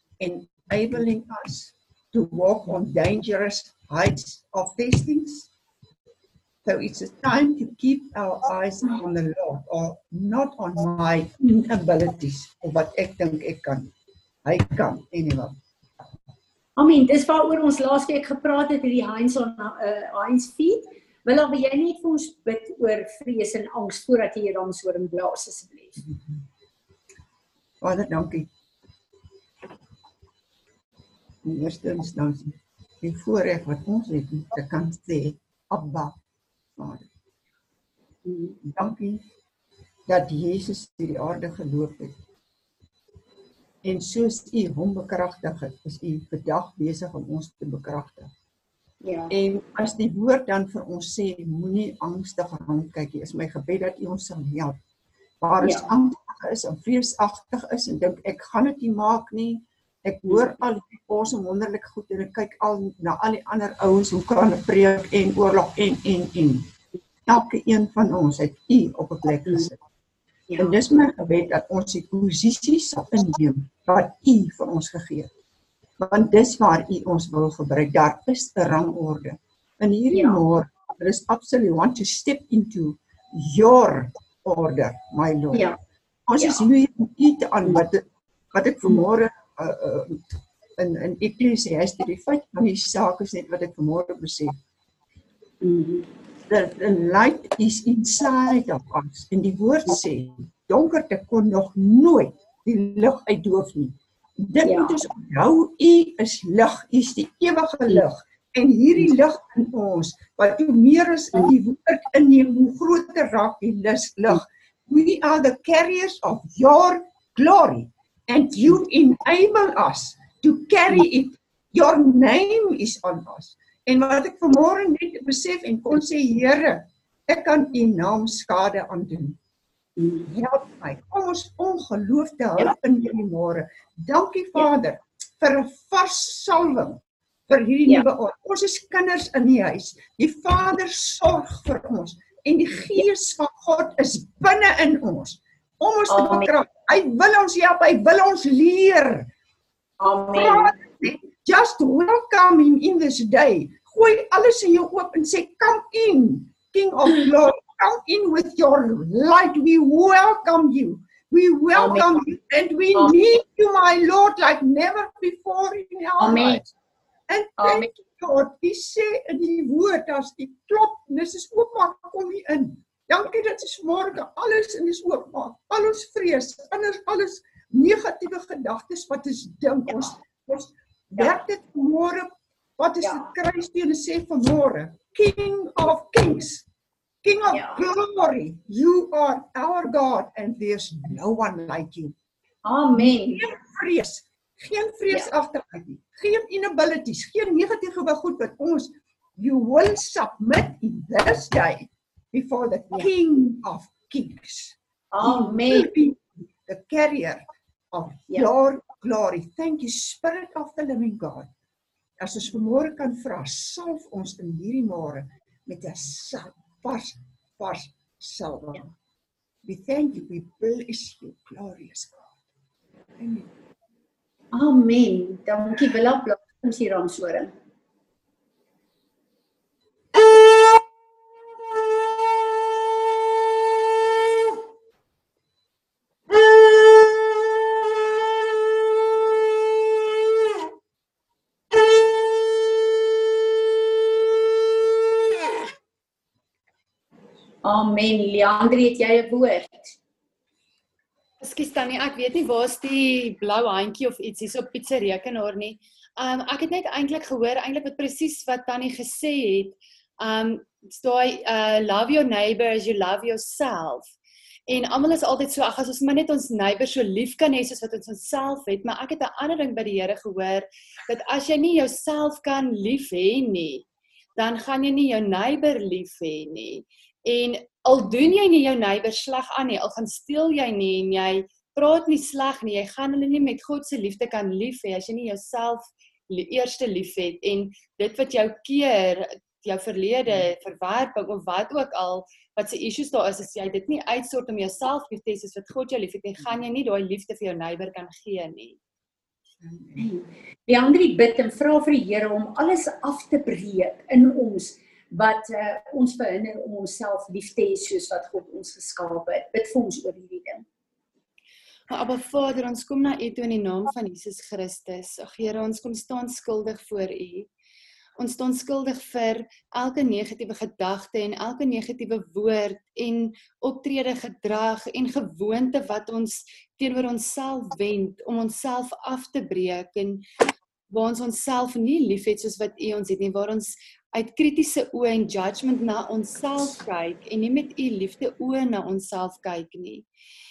and enabling us to walk on dangerous heights of testings. So it's a time to keep our eyes on the Lord or not on my inabilities of wat ek dink ek kan. Hy kan anyway. Amen. Dis waaroor ons laasweek gepraat het hierdie Heinz on uh, Heinz feet. Wil of jy net vir ons bid oor vrees en angs voordat jy hierdan soor in blaas asseblief. Vader, dankie in eerste instansie die voorreg wat ons het om te kan sê Abba Vader. Dankie dat Jesus hierdie aarde geloop het. En soos U hom bekragtig het, is U vandag besig om ons te bekragtig. Ja. En as die woord dan vir ons sê moenie angstig rondkyk nie, is my gebed dat U ons sal help. Waar ons ja. angstig is en vreesagtig is en dink ek gaan dit nie maak nie, Ek hoor al die ons wonderlik goed en ek kyk al na al die ander ouens hoe kan 'n preek en oorlog en en en elke een van ons het u op 'n plek gesit. Ja. En dis my gebed dat ons die posisie sal inneem wat u vir ons gegee het. Want dis waar u ons wil gebruik. Daar is 'n rangorde. In hierdie ja. môre, there is absolutely want to step into your order, my Lord. Ja. Ons ja. is hier om u te aanbid wat ek vanmôre uh, in in Ecclesiastes die feit van die saak is net wat ek vanmôre besef. Mhm. The, the light is inside of us en die woord sê donkerte kon nog nooit die lig uitdoof nie. Dit ja. moet ons onthou, u is lig, u is die ewige lig en hierdie lig in ons wat hoe meer as in die woord inneem, hoe groter raak die lig. We are the carriers of your glory and you enable us to carry it. Your name is on us. En wat ek vanmôre net besef en kon sê Here, ek kan u naam skade aan doen. Help my. Kom ons ongeloof te hou in hierdie môre. Dankie Vader vir 'n vars salwing vir hierdie ja. nuwe aard. Ons is kinders in die huis. Die Vader sorg vir ons en die Gees van God is binne in ons om ons te bekrag. Hy wil ons help, hy wil ons leer. Amen. Just welcome him in this day. Gooi alles in jou oop en sê come in, King of Glory. Come in with your light. We welcome you. We welcome Amen. you and we Amen. need you my Lord like never before in our Amen. lives. Thank you God. Hy sê in die woord as die klop, dis is oopmaak kom hier in. Dankie dat jy môre alles in ons oopmaak. Al ons vrees, anders alles negatiewe gedagtes wat ons dink ja. ons ons ja. werk dit môre wat is ja. dit kruisteen sê van môre? King of kings. King of ja. glory. You are our God and there's no one like you. Amen. Geen vrees, geen vrees ja. agteruit nie. Geen inabilities, geen negatiewe goed wat ons you will submit in this day before the King of Kings. Amen. The carrier of ja. your glory. Thank you Spirit of the living God. As ons vanmôre kan vra, salf ons in hierdie môre met 'n vars vars salwing. Ja. We thank you, we bless you, glorious God. Amen. Amen. Dankie Willa, plaas ons hier aan soring. Amen. Leandri, het jy 'n woord? Ekskuus Tannie, ek weet nie waar's die blou handjie of iets hier op Pizza rekenaar nie. Um ek het net eintlik gehoor eintlik wat presies wat Tannie gesê het. Um daai uh love your neighbor as you love yourself. En almal is altyd so ag as ons maar net ons neighbor so lief kan hê soos wat ons onsself het, maar ek het 'n ander ding by die Here gehoor dat as jy nie jouself kan lief hê nie, dan gaan jy nie jou neighbor lief hê nie. En al doen jy nie jou neighbor sleg aan nie, al gaan steel jy nie en jy praat nie sleg nie, jy gaan hulle nie met God se liefde kan lief hê as jy nie jouself eerste liefhet en dit wat jou keer jou verlede verwerping of wat ook al wat se issues daar is as jy dit nie uitsort om jouself lief te hê soos wat God jou liefhet nie gaan jy nie daai liefde vir jou neighbor kan gee nie. Die ander bid en vra vir die Here om alles af te breek in ons wat uh, ons verhinder om onsself lief te hê soos wat God ons geskaap het. Bid vir ons oor hierdie ding. Maar Vader, ons kom na U toe in die naam van Jesus Christus. Ag Here, ons kom staan skuldig voor U. Ons staan skuldig vir elke negatiewe gedagte en elke negatiewe woord en optrede gedrag en gewoonte wat ons teenoor onsself wend om onsself af te breek en waar ons onsself nie liefhet soos wat U ons het nie, waar ons uit kritiese oë en judgement na onsself kyk en nie met u liefde oë na onsself kyk nie.